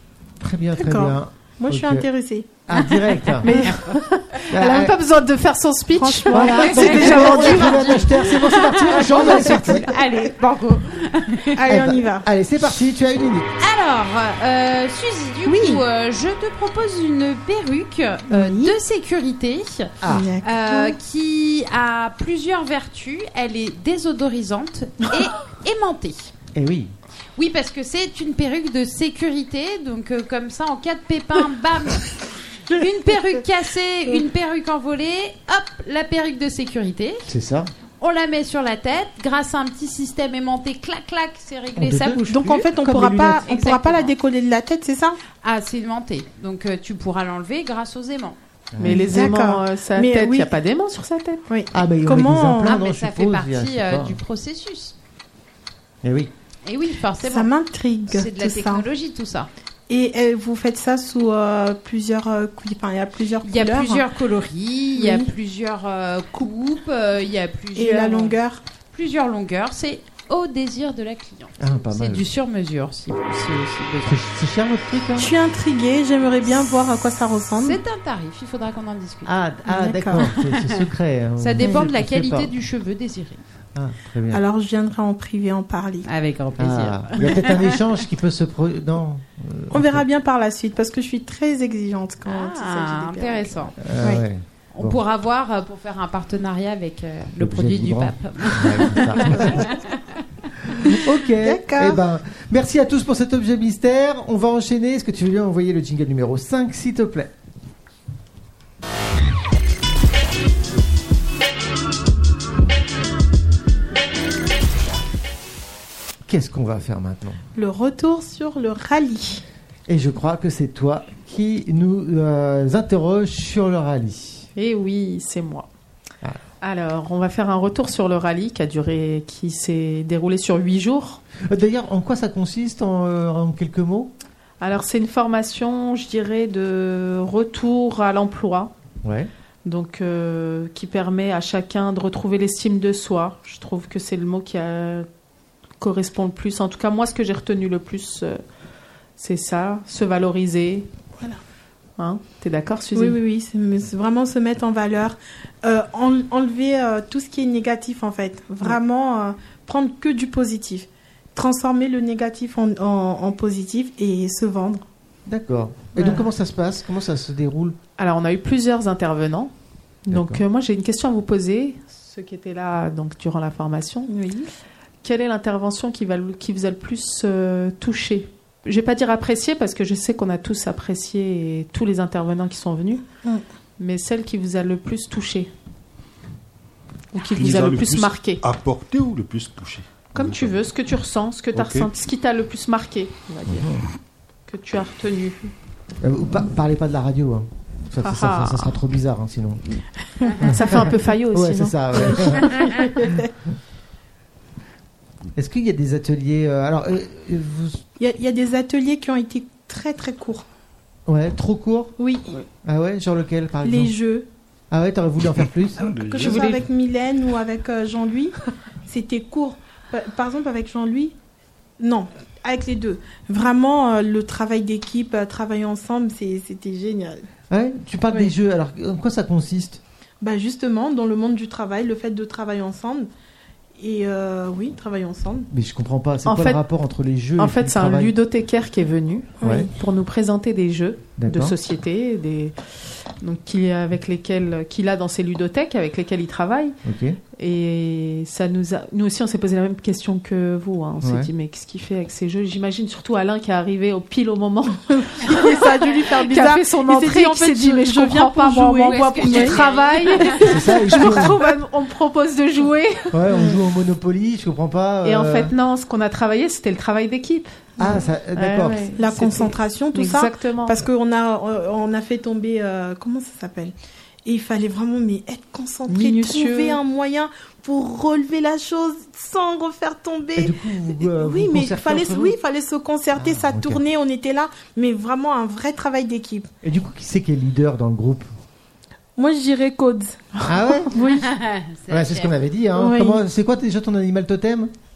Très bien, très D'accord. bien. Moi, je suis Ok. intéressée. Ah, direct. hein. Mais Ah, elle n'a même ah, pas besoin de faire son speech. Franchement, là, donc, on a trouvé un acheteur, c'est bon, c'est parti. Jean, on est sorti. Allez, banco. allez, Eh on y ben, va. Allez, c'est parti, tu as une minute. Alors, euh, Suzy, du Oui. coup, euh, je te propose une perruque euh, de sécurité Ah. euh, qui a plusieurs vertus. Elle est désodorisante et aimantée. Eh oui. Oui, parce que c'est une perruque de sécurité, donc euh, comme ça, en cas de pépin, bam Une perruque cassée, une perruque envolée, hop, la perruque de sécurité. C'est ça. On la met sur la tête, grâce à un petit système aimanté, clac clac, c'est réglé, On ça détecte. bouge. Donc, en fait, on Comme pourra les pas, lunettes. on pourra pas la Exactement. décoller de la tête, c'est ça Ah, c'est aimanté, donc euh, tu pourras l'enlever grâce aux aimants. Mais les aimants, D'accord. euh, sa Mais tête, il oui. n'y a pas d'aimant sur sa tête. Oui. Ah, mais il y aurait Comment des implants, Ah, Ah, non, mais je ça fait suppose, via- je partie sais euh, pas. du processus. Eh oui. Et oui, Ça forcément. m'intrigue. C'est de la tout ça. technologie, tout ça. Et euh, vous faites ça sous euh, plusieurs euh, cou- enfin, il y a plusieurs Il y a couleurs. plusieurs coloris, il y a Oui. plusieurs euh, coupes, euh, il y a plusieurs. Et la longueur. plusieurs longueurs. C'est au désir de la cliente. Ah, pas C'est mal. du sur-mesure, si, si- si C'est besoin. c'est cher votre truc, hein Je suis intriguée, j'aimerais bien voir à quoi ça ressemble. C'est un tarif, il faudra qu'on en discute. Ah, ah D'accord. d'accord, c'est c'est secret. hein. Ça dépend de la Je sais pas. qualité du cheveu désiré. Ah, très bien. Alors je viendrai en privé en parler. Avec grand plaisir. Ah, il y a peut-être un échange qui peut se. Pro... Non. euh, On verra bien par la suite parce que je suis très exigeante quand Ah, il s'agit des perruques. intéressant. Ah, Ouais. ouais. On Bon. pourra voir euh, pour faire un partenariat avec euh, le L'objet produit du vibrant. pape. Ouais, c'est ça. ok. D'accord. Eh ben, merci à tous pour cet objet mystère. On va enchaîner. Est-ce que tu veux bien envoyer le jingle numéro 5, s'il te plaît Qu'est-ce qu'on va faire maintenant Le retour sur le rallye. Et je crois que c'est toi qui nous euh, interroge sur le rallye. Et Eh oui, c'est moi. Ah. Alors, on va faire un retour sur le rallye qui a duré, qui s'est déroulé sur huit jours. Euh, D'ailleurs, en quoi ça consiste en, euh, en quelques mots Alors, c'est une formation, je dirais, de retour à l'emploi. Ouais. donc euh, qui permet à chacun de retrouver l'estime de soi. Je trouve que c'est le mot qui euh, correspond le plus. En tout cas, moi, ce que j'ai retenu le plus, euh, c'est ça, se valoriser. Voilà. Hein T'es d'accord, Suzy Oui, oui, oui, c'est mais c'est vraiment se mettre en valeur, Euh, en- enlever euh, tout ce qui est négatif en fait, vraiment euh, prendre que du positif, transformer le négatif en, en- en positif et se vendre. D'accord. Et Voilà. donc, comment ça se passe Comment ça se déroule Alors, on a eu plusieurs intervenants. Donc, D'accord. euh, moi, j'ai une question à vous poser, ceux qui étaient là donc durant la formation. Oui. quelle est l'intervention qui, va le- qui vous a le plus euh, touché Je vais pas dire apprécié parce que je sais qu'on a tous apprécié et tous les intervenants qui sont venus, Mm. mais celle qui vous a le plus touché ou qui Qui vous nous a le plus marqué. Apporté ou le plus touché Comme tu veux, ce que tu ressens, ce que tu as Ok. ressenti, ce qui t'a le plus marqué, on va dire, que tu as retenu. Euh, ou pas- parlez pas de la radio. hein. Ça, ça- ça- ça- ça sera trop bizarre hein, sinon. Ça fait un peu faillot Ah. aussi, ouais, c'est non ça. ouais. Est-ce qu'il y a des ateliers euh, Alors, euh, euh, vous- Il y a- il y a des ateliers qui ont été très très courts. ouais, trop court. Oui, Ah ouais, genre lequel par exemple les jeux, Ah ouais, t'aurais voulu en faire plus que Déjà. ce soit voulais- avec Mylène ou avec euh, Jean-Louis, c'était court. Pa- Par exemple, avec Jean-Louis, non, avec les deux. Vraiment, euh, le travail d'équipe, euh, travailler ensemble, c'est- c'était génial. Ouais, tu parles Oui. des jeux. Alors, en quoi ça consiste Bah justement, dans le monde du travail, le fait de travailler ensemble, et euh, oui, travailler ensemble. Mais je comprends pas. C'est En quoi fait- le rapport entre les jeux En et fait, le c'est un travail ludothécaire qui est venu Ouais. pour nous présenter des jeux de D'accord. société, des... donc qu'il avec lesquels qu'il a dans ses ludothèques, avec lesquels il travaille. Ok. Et ça nous a, nous aussi, on s'est posé la même question que vous. hein. On Ouais. s'est dit, mais qu'est-ce qu'il fait avec ces jeux J'imagine surtout Alain qui est arrivé au pile au moment. et ça a dû lui faire bizarre. Qui a fait son Il s'est entrée, dit, en qui s'est fait, dit, je- mais je je viens viens pour pas, moi, on jouer. m'envoie Où est-ce pour que du je vais travail. C'est ça. et je me puis, retrouve, à- on me propose de jouer. on- ouais, on joue au Monopoly. Je comprends pas. Et en euh, fait, non, ce qu'on a travaillé, c'était le travail d'équipe. ah, ça- d'accord. ouais. La C'était- concentration, tout ça. Exactement. Parce qu'on a, euh, on a fait tomber, euh, comment ça s'appelle Et il fallait vraiment mais être concentré, Minutieux. trouver un moyen pour relever la chose sans refaire Et tomber. du coup, vous, euh, oui, vous mais concertez fallait, entre vous oui, fallait se concerter, Ah, ça ok. tournait, on était là, mais vraiment un vrai travail d'équipe. Et du coup, qui c'est qui est leader dans le groupe Moi, je dirais Codes. Ah ouais Oui. Ouais, c'est ce qu'on avait dit. Hein. Oui. Comment- C'est quoi déjà ton animal totem